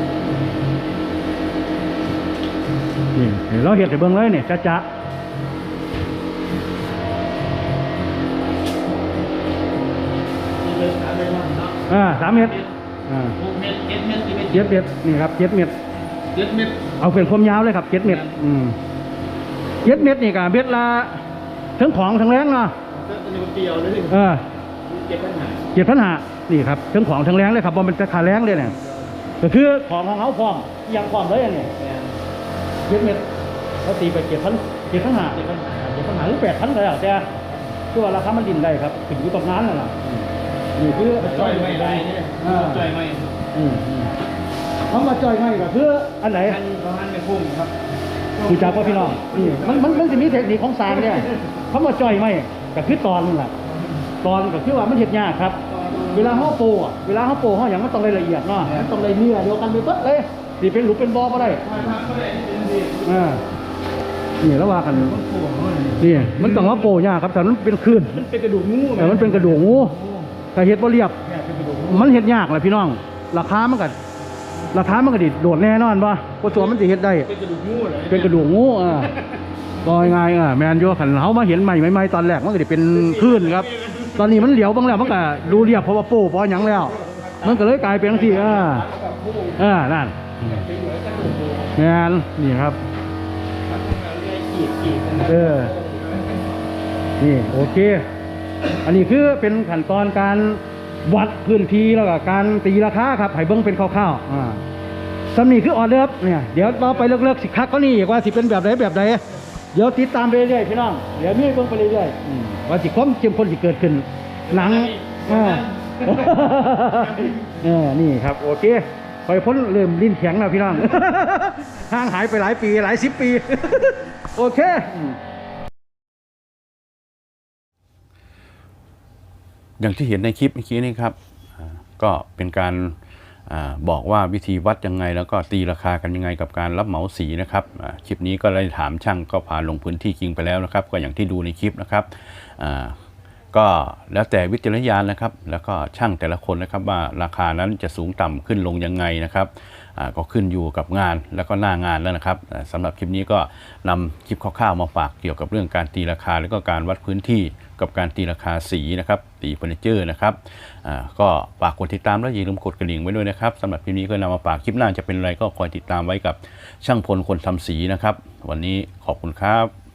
นี่เราเห็ดให้เบิ่งเลยเนี่ยจ้าจ้านี่เลยสามเมตรเนาะอ่าสามเมตรอ่าหกเมตรเจ็ดเมตรสิบเมตรเจ็ดเมตรนี่ครับเจ็ดเมตร เจ็ดเมตรเอาเป็นความยาวเลยครับเจ็ดเมตรอืมเจ็ดเมตรนี่กับเมตรละทั้งของทั้งแรงเนาะก็จะมีคนเดียวเลยเออเจ็ดปัญหาเจ็ดพันหานี่ครับทั้งของทั้งแรงเลยครับบอมันจะขาแรงเลยเนี่ยก็คือของของเขาพร้อมอหยังพร้อมเลยอันนี้เจ็ดเมตรเขาตีไปเจ็ดพันเจ็ดพันหาเจ็ดพันหาเจ็ดพันหาหรือแปดพันก็แล้วแต่ตัวราคามันดินได้ครับถึงอยู่ตรงนั้นนั่นแหละอืมนี่คือจ่อยไม่ได้เนี่ยอ่าจ่อยไม่อืมอืม คำว่าจอยไม่ก็คืออันไหนท่านประมาณไม่พุ่งครับคือจากว่าพี่น้องนี่มันมันมันจะมีเทคนิคของสร้างเนี่ยคำว่าจอยไม่ก็คือตอนนั่นแหละตอนก็คือว่ามันเห็ดยากครับ เวลาห่อโปอะเวลาห่อโปห่ออย่างมันต้องรายละเอียดเนาะมันต้องรายเนื้อเดียวกันไปเบิดเลยสิเป็นหลุมเป็นบ่อก็ได้ทางก็ได้เป็นดีอ่านี่แล้วว่ากันพุ่งเขาเลยนี่มันต้องห่อโปยากครับแต่มันเป็นคลื่นมันเป็นกระดูกงูแต่มันเป็นกระดูกงูแต่เห็ดบ่เรียบเนี่ยเป็นกระดูกงูมันเห็ดยากแหละพี่น้อง ราคามันก็ ราคามันก็ดิโดดแน่นอนป่ะเพราะตัวมันจะเห็ดได้ เป็นกระดูกงูเลยเป็นกระดูกงูอ่าก็ง่ายๆอะแมนโยขันเขามาเห็นใหม่ใหม่ๆตอนแรกมันก็จะเป็นคลื่นครับ ตอนนี้มันเหลียวบ้างแล้วมันก็รูเรียบเพราะว่าโป้เพราะหยังแล้ว มันก็เลยกลายเป็นที่อ่าอ่านั่นแมนนี่ครับเออนี่โอเค อันนี้คือเป็นขั้นตอนการ วัดพื้นที่แล้วก็การตีราคาครับให้เบิ้งเป็นคร่าวๆอ่าสำนีคือออเดอร์ฟเนี่ยเดี๋ยวเราไปเลิกๆสิคักก็นี่กว่าสิเป็นแบบไหนแบบไหนเดี๋ยวติดตามไปเรื่อยๆพี่น้องเดี๋ยวมีเบิ้งไปเรื่อยๆอืมว่าสิความเข้มข้นสิเกิดขึ้น หนังอ่าเออนี่ครับโอเคคอยพ้นเริ่มลิ้นแข็งแล้วพี่น้องห่างหายไปหลายปีหลายสิบปี โอเค อย่างที่เห็นในคลิปเมื่อกี้นี่ครับก็เป็นการอบอกว่าวิธีวัดยังไง แล้วก็ตีราคากันยังไงกับการรับเหมาสีนะครับคลิปนี้ก็ได้ถามช่างก็พาลงพื้นที่จริงไปแล้วนะครับ ก็อย่างที่ดูในคลิปนะครับก็แล้วแต่วิจารณญาณนะครับ แล้วก็ช่างแต่ละคนนะครับว่าราคานั้นจะสูงต่ำขึ้นลงยังไงนะครับก็ขึ้นอยู่กับงานแล้วก็หน้างานแล้วนะครับอ่าสำหรับคลิปนี้ก็นำคลิปคร่าวๆมาฝากเกี่ยวกับเรื่องการตีราคา แล้วก็การวัดพื้นที่ กับการตีราคาสีนะครับตีเฟอร์นิเจอร์นะครับก็ฝากกดติดตามและอย่าลืมกดกระดิ่งไว้ด้วยนะครับสำหรับคลิปนี้ก็นำมาฝากคลิปหน้าจะเป็นอะไรก็คอยติดตามไว้กับช่างพลคนทำสีนะครับ วันนี้ขอบคุณครับ